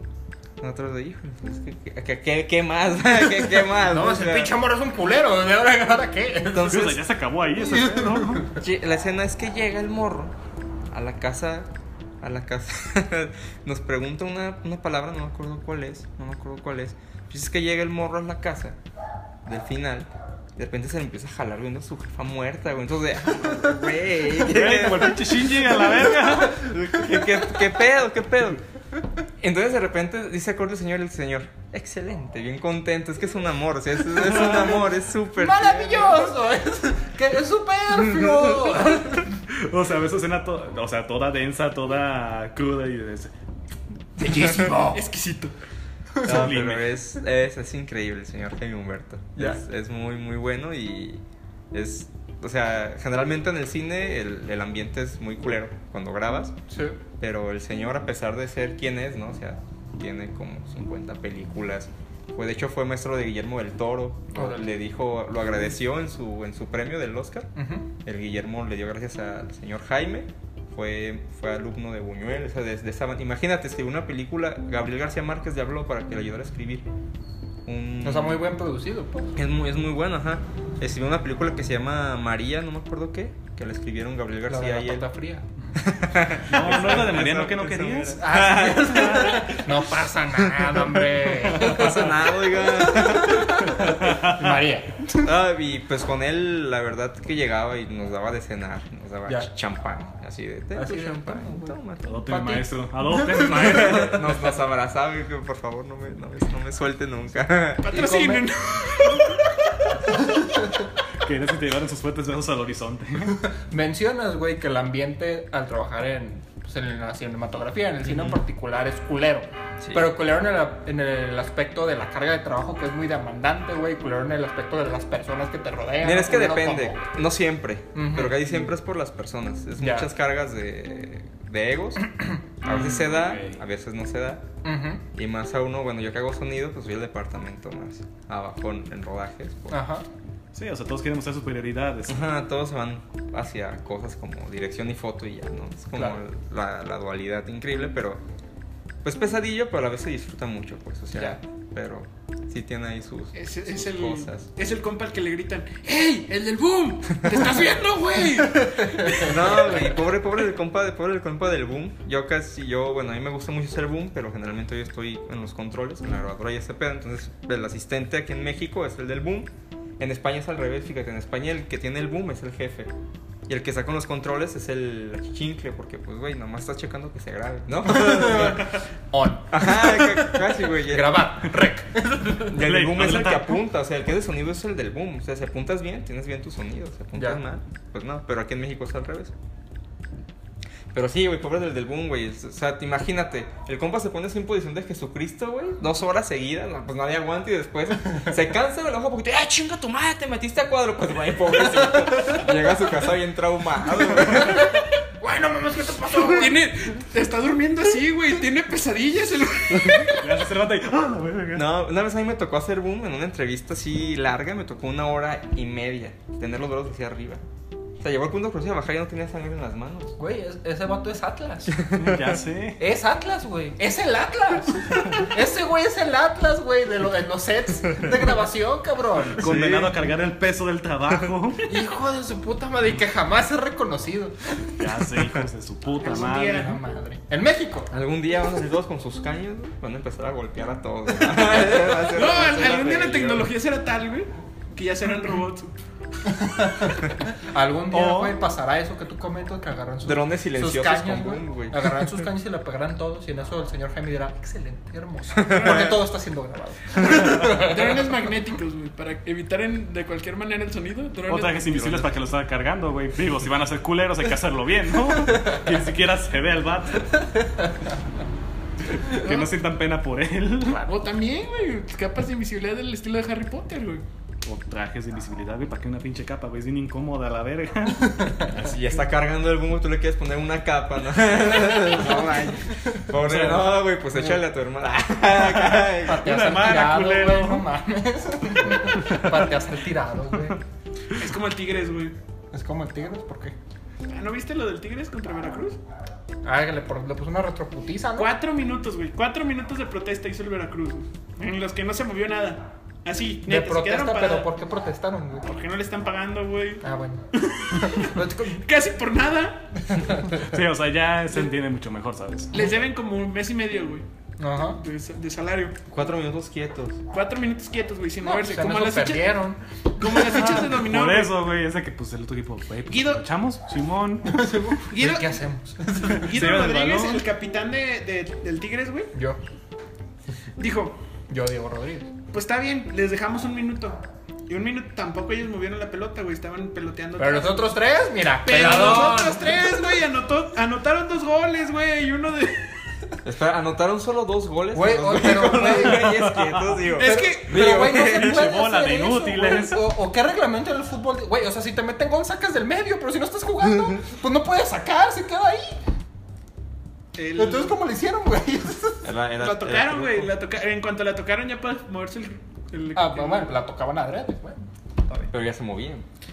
Nosotros de, híjole, pues, ¿qué, qué, qué, qué más? ¿Qué, qué más? No, O ese sea, pinche amor es un culero, ¿de ahora, ahora qué? Sí, o sea, Entonces, ya se acabó ahí ese pedo, ¿no? Sí, La escena es que llega el morro a la casa. A la casa. Nos pregunta una, una palabra, no me acuerdo cuál es. No me acuerdo cuál es. Pues es que llega el morro a la casa del final. De repente se le empieza a jalar viendo a su jefa muerta, güey. Entonces, de, ah, güey, Güey, como el pinche Shinji a la verga. ¿qué, qué, qué pedo? ¿Qué pedo? Entonces, de repente, dice acorde el señor, el señor, excelente, bien contento. Es que es un amor, o sea, es, es un amor, es súper. ¡Maravilloso! Es, que es superfluo. O sea, esa escena, to- o sea, toda densa, toda cruda y de- Bellísimo. Exquisito. No, Sublime. pero es, es, es increíble el señor Jaime Humberto. Ya. Es, es muy, muy bueno y es... O sea, generalmente en el cine el, el ambiente es muy culero cuando grabas, Sí. pero el señor a pesar de ser quien es, ¿no? O sea, tiene como 50 películas. Pues de hecho fue maestro de Guillermo del Toro. Lo- Órale. Le dijo, lo agradeció en su, en su premio del Oscar. Ujú. El Guillermo le dio gracias al señor Jaime. Fue, fue alumno de Buñuel. o sea, de- de esa- imagínate, escribió una película. Gabriel García Márquez le habló para que le ayudara a escribir. Un- O sea, muy bien producido, pues. Es muy, es muy bueno, ajá. Escribió una película que se llama María, no me acuerdo qué. Que la escribieron Gabriel La de García la y él. pata fría. No, no es la de Mariano Esa- que no esa querías. Ah, sí. no pasa nada, hombre. No pasa nada, oiga. María. Ah, y pues con él, la verdad que llegaba y nos daba de cenar. Nos daba Ya. ch- champán. Así de. "Ten Así tu de, "Toma, champán. Toma, toma". Adopten Pati. maestro. Adopten maestro. Nos, nos abrazaba y que por favor no me, no me, no me suelte nunca. Patrocinen. come. Querías que te llevaran sus fuertes besos al horizonte. Mencionas, güey, que el ambiente al trabajar en, pues, en la cinematografía, en el cine en particular, es culero. Sí. Pero culero en el, en el aspecto de la carga de trabajo que es muy demandante, güey. Culero en el aspecto de las personas que te rodean. Mira, es que culero depende, como- no siempre, Ujú. pero casi siempre es por las personas, es Ya. muchas cargas de, de egos, a veces se da, ok. a veces no se da, Ujú, y más a uno, bueno, yo que hago sonido, pues soy el departamento más abajo en, en rodajes. pues. Ajá. Sí, o sea, todos quieren mostrar sus prioridades. Ajá, todos se van hacia cosas como dirección y foto y ya, ¿no? Es como Claro. la, la dualidad increíble, pero pues pesadillo, pero a veces se disfruta mucho, pues, o sea, Ya. pero sí tiene ahí sus, Es, sus es, el, cosas. es el compa al que le gritan, ¡Hey! ¡El del boom! ¡Te estás viendo, güey! No, güey, pobre, pobre del compa, de- pobre del compa del boom. Yo casi, yo, bueno, a mí me gusta mucho hacer boom, pero generalmente yo estoy en los controles, en la grabadora y ese pedo. Entonces, el asistente aquí en México es el del boom. En España es al revés, fíjate, en España el que tiene el boom es el jefe. Y el que está con los controles es el chincle, porque pues, güey, nomás estás checando que se grabe, ¿no? On. Ajá, ca- casi, güey. Y el- Grabar. Rec. y el Play, del boom es el que adelantar. apunta, o sea, el que es de sonido es el del boom. O sea, si apuntas bien, tienes bien tu sonido. Si apuntas Ya. mal, pues no. Pero aquí en México es al revés. Pero sí, güey, pobre del del boom, güey. O sea, te- imagínate, el compa se pone así en posición de Jesucristo, güey. Dos horas seguidas, no, pues nadie aguanta y después se cansa, lo baja un poquito. ¡Ah, chinga tu madre! Te metiste a cuadro. Pues güey, pobrecito. Llega a su casa bien traumado, güey. Güey, no mames, ¿qué te pasó? Tiene, está durmiendo así, güey. Tiene pesadillas el güey. Le haces el vato y. ¡Ah, la verga! No, una vez a mí me tocó hacer boom en una entrevista así larga, me tocó una hora y media tener los dedos hacia arriba. O sea, llegó al punto crucial de bajar y no tenía sangre en las manos. Güey, es- ese vato es Atlas. Ya sé. Es Atlas, güey. Es el Atlas. Ese güey es el Atlas, güey, de, lo- de los sets de grabación, cabrón. Condenado a cargar el peso del trabajo. Hijo de su puta madre, y que jamás es reconocido. Ya sé, hijos de su puta Algún madre. día. La madre. En México. Algún día van a ser todos con sus caños, güey, van a empezar a golpear a todos. No, al- algún día la tecnología será tal, güey, que ya serán robots. Algún día, O- güey, pasará eso que tú comentas que agarran sus, Drones sus silenciosos cañas, con güey. boom, güey. Agarrarán sus cañas y la pegarán todos. Y en eso el señor Jaime dirá, excelente, hermoso. Porque todo está siendo grabado. Drones magnéticos, güey, para evitar en- de cualquier manera el sonido. drones- O trajes invisibles para que lo estaba cargando, güey. Digo, si van a ser culeros, hay que hacerlo bien, ¿no? Que ni siquiera se vea el vato. Que no sientan pena por él. O también, güey, capas de invisibilidad del estilo de Harry Potter, güey. O trajes de invisibilidad, güey, para que una pinche capa, güey, es bien incómoda la verga. Si ya está cargando el búho, tú le quieres poner una capa, ¿no? no, man. Pobre, no, güey, pues échale a tu hermana. Para te Una hacer mala, tirado, culero. güey, no mames. Para te hacer tirado, güey. Es como el Tigres, güey. Es como el Tigres, ¿por qué? Ah, ¿No viste lo del Tigres contra Veracruz? Ah, que le, por- le puso una retroputiza, ¿no? Cuatro minutos, güey. Cuatro minutos de protesta hizo el Veracruz, güey. En los que no se movió nada. Así, De neta, se quedaron protesta, parados. pero ¿por qué protestaron, güey? Porque no le están pagando, güey. Ah, bueno. Casi por nada. Sí, o sea, ya se entiende mucho mejor, ¿sabes? Les deben como un mes y medio, güey, Ajá. de, sa- de salario. Cuatro minutos quietos. Cuatro minutos quietos, güey, sin No, moverse. pues en como, eso las fichas, perdieron. como las fichas de dominó. Por güey. eso, güey, es de que pues el otro equipo, güey, pues, Guido- ¿lo echamos? Simón. Guido, Güey, ¿Qué hacemos? Guido Se iba del Rodríguez, balón. el capitán de, de- del Tigres, güey, Yo, dijo: yo, Diego Rodríguez. Pues está bien, les dejamos un minuto. Y un minuto tampoco ellos movieron la pelota, güey, estaban peloteando. Pero los otros tres, mira, Pero peladón. los otros tres, güey, anotó- anotaron dos goles, güey, y uno de... Espera, anotaron solo dos goles. Güey, ¿no? o- pero, Con los güey. güeyes quietos, digo. oh, Es Pero- que- pero güey, no se Pinche puede bola hacer de eso, inútiles. güey. o, o qué reglamento del fútbol, de- güey, o sea, si te meten gol sacas del medio, pero si no estás jugando, pues no puedes sacar, se queda ahí. el- Entonces, ¿cómo le hicieron, güey? Era- era- La tocaron, era- güey, la toca- en cuanto la tocaron ya puede moverse el... el- ah, pero bueno, la tocaban adrede, güey. Pero ya se movían.